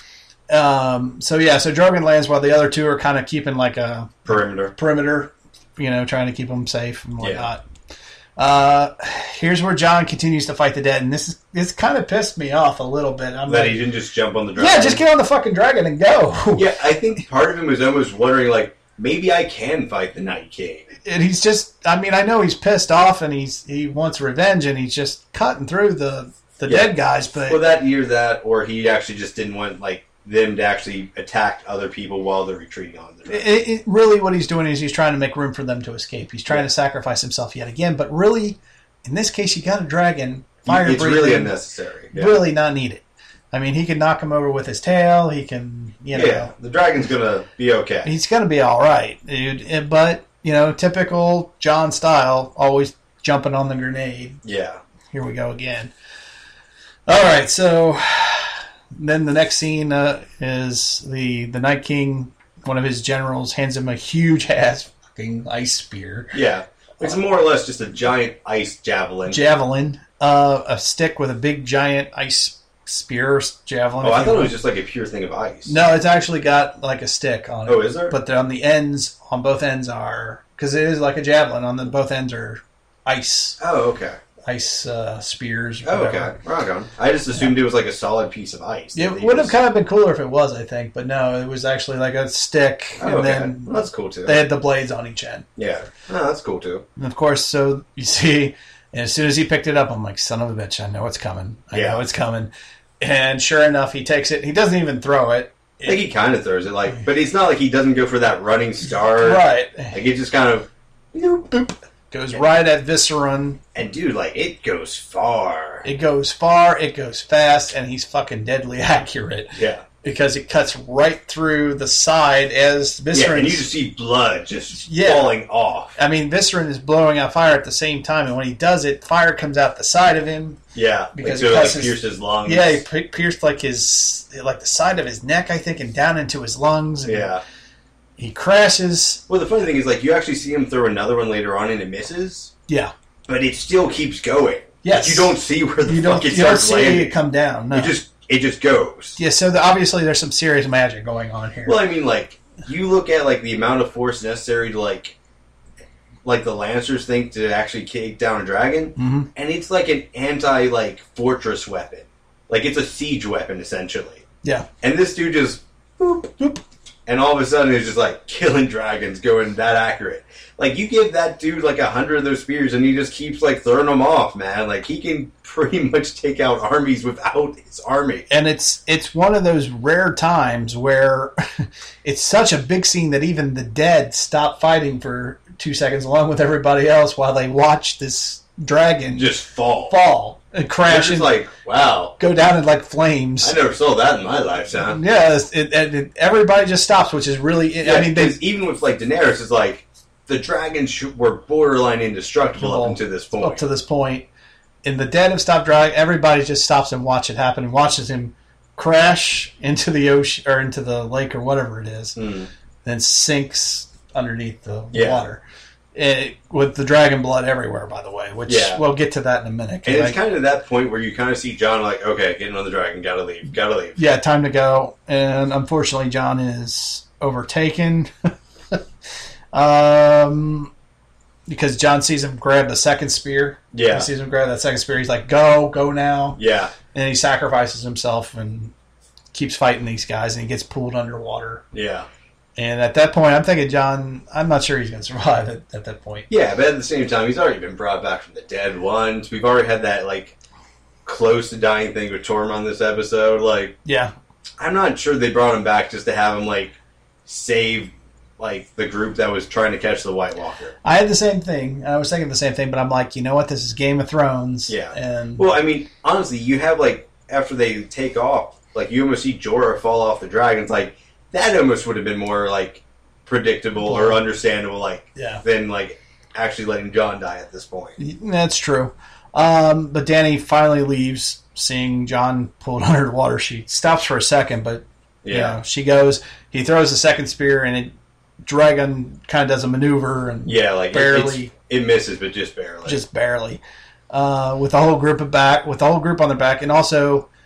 Um. So yeah. So Drogon lands while the other two are kind of keeping like a Perimeter. perimeter, you know, trying to keep them safe and whatnot. Uh, here's where John continues to fight the dead, and this is this kind of pissed me off a little bit. I'm That like, he didn't just jump on the dragon. yeah, just get on the fucking dragon and go. Yeah, I think part of him was almost wondering, like, maybe I can fight the Night King. and he's just I mean, I know he's pissed off and he's he wants revenge and he's just cutting through the the Yeah. dead guys, but Well, that either that, or he actually just didn't want like them to actually attack other people while they're retreating on the dragon. it, it, really what he's doing is he's trying to make room for them to escape. He's trying to sacrifice himself yet again, but really in this case you got a dragon fire it's breathing really unnecessary. Yeah. really not needed. I mean, he can knock him over with his tail, he can, you know, yeah, the dragon's gonna be okay. he's going to be all right, dude. Eh, But, you know, typical John style, always jumping on the grenade. Yeah, here we go again. All right, so then the next scene uh, is the the Night King, one of his generals, hands him a huge ass fucking ice spear, yeah. It's more or less just a giant ice javelin. javelin, uh, a stick with a big giant ice spear or s- javelin. oh, if I you thought it will. was just like a pure thing of ice. no, it's actually got like a stick on it. Oh, is there? But on the ends, on both ends are because it is like a javelin. On the both ends are ice, Oh, okay. ice uh, spears. Oh, whatever. okay. Rock on. I just assumed it was like a solid piece of ice. that It they would have just- kind of been cooler if it was, I think, but no, it was actually like a stick, Oh, and okay. then Well, that's cool too. they had the blades on each end. yeah, no, that's cool too. And of course, so you see, and as soon as he picked it up, I'm like, son of a bitch, I know it's coming. I Yeah. know it's coming. And sure enough, he takes it. He doesn't even throw it. I think he kind of throws it like, but it's not like he doesn't go for that running start. Right. Like it just kind of, nope, boop. Goes right at Visceron. And dude, like it goes far. It goes far, it goes fast, and he's fucking deadly accurate Yeah. because it cuts right through the side as Visceron's. Yeah, and you just see blood just Yeah. falling off. I mean, Visceron is blowing out fire at the same time, and when he does it, fire comes out the side of him. Yeah, Because it because like, so it like cuts his- pierced his lungs. Yeah, he pi- pierced like his like the side of his neck, I think, and down into his lungs. And yeah. he crashes. Well, the funny thing is, like, you actually see him throw another one later on, and it misses, Yeah, but it still keeps going. Yes. Like, you don't see where the you fuck don't you it don't starts see landing. it come down. No. It just it just goes. yeah, so the, obviously there's some serious magic going on here. Well, I mean, like you look at like the amount of force necessary to like, like the Lancers think to actually kick down a dragon, Mhm. and it's like an anti like fortress weapon, like it's a siege weapon essentially. yeah, And this dude just, boop, boop, and all of a sudden it's just like killing dragons, going that accurate. Like you give that dude like a hundred of those spears, and he just keeps like throwing them off, man. Like he can pretty much take out armies without his army. and it's it's one of those rare times where it's such a big scene that even the dead stop fighting for two seconds, along with everybody else, while they watch this dragon Just fall. fall and They're crash just and like, wow. go down in like flames. I never saw that in my lifetime. Yeah, it's- it, it, it- everybody just stops, which is really. I mean, they, because even with like Daenerys, it's like the dragons sh- were borderline indestructible Well, up until this up point. to this point, in the dead have stopped driving. Everybody just stops and watch it happen and watches him crash into the ocean or into the lake or whatever it is, Mm. then sinks underneath the Yeah. water. It, with the dragon blood everywhere, by the way, which Yeah. we'll get to that in a minute. 'cause and I- it's kind of that point where you kind of see John like, okay, get another dragon, gotta leave, gotta leave. yeah, time to go. And unfortunately, John is overtaken. um, because John sees him grab the second spear. Yeah. He sees him grab that second spear. He's like, go, go now. Yeah, And he sacrifices himself and keeps fighting these guys and he gets pulled underwater. yeah, And at that point, I'm thinking, John, I'm not sure he's going to survive at, at that point. yeah. But at the same time, he's already been brought back from the dead once. We've already had that like close to dying thing with Tormund this episode. Like, yeah, I'm not sure they brought him back just to have him like save like the group that was trying to catch the White Walker. I had the same thing. I was thinking the same thing, but I'm like, you know what? This is Game of Thrones. Yeah. And Well, I mean, honestly, you have like after they take off, like you almost see Jorah fall off the dragon. It's like that almost would have been more like predictable or understandable, like Yeah. than like actually letting John die at this point. that's true. Um, but Danny finally leaves, seeing John pulled under the water. She stops for a second, but yeah, you know, she goes. He throws the second spear, and it dragon kind of does a maneuver and Yeah, like it- barely it's- it misses, but just barely. just barely, uh, with the whole group of back, with the whole group on their back, and also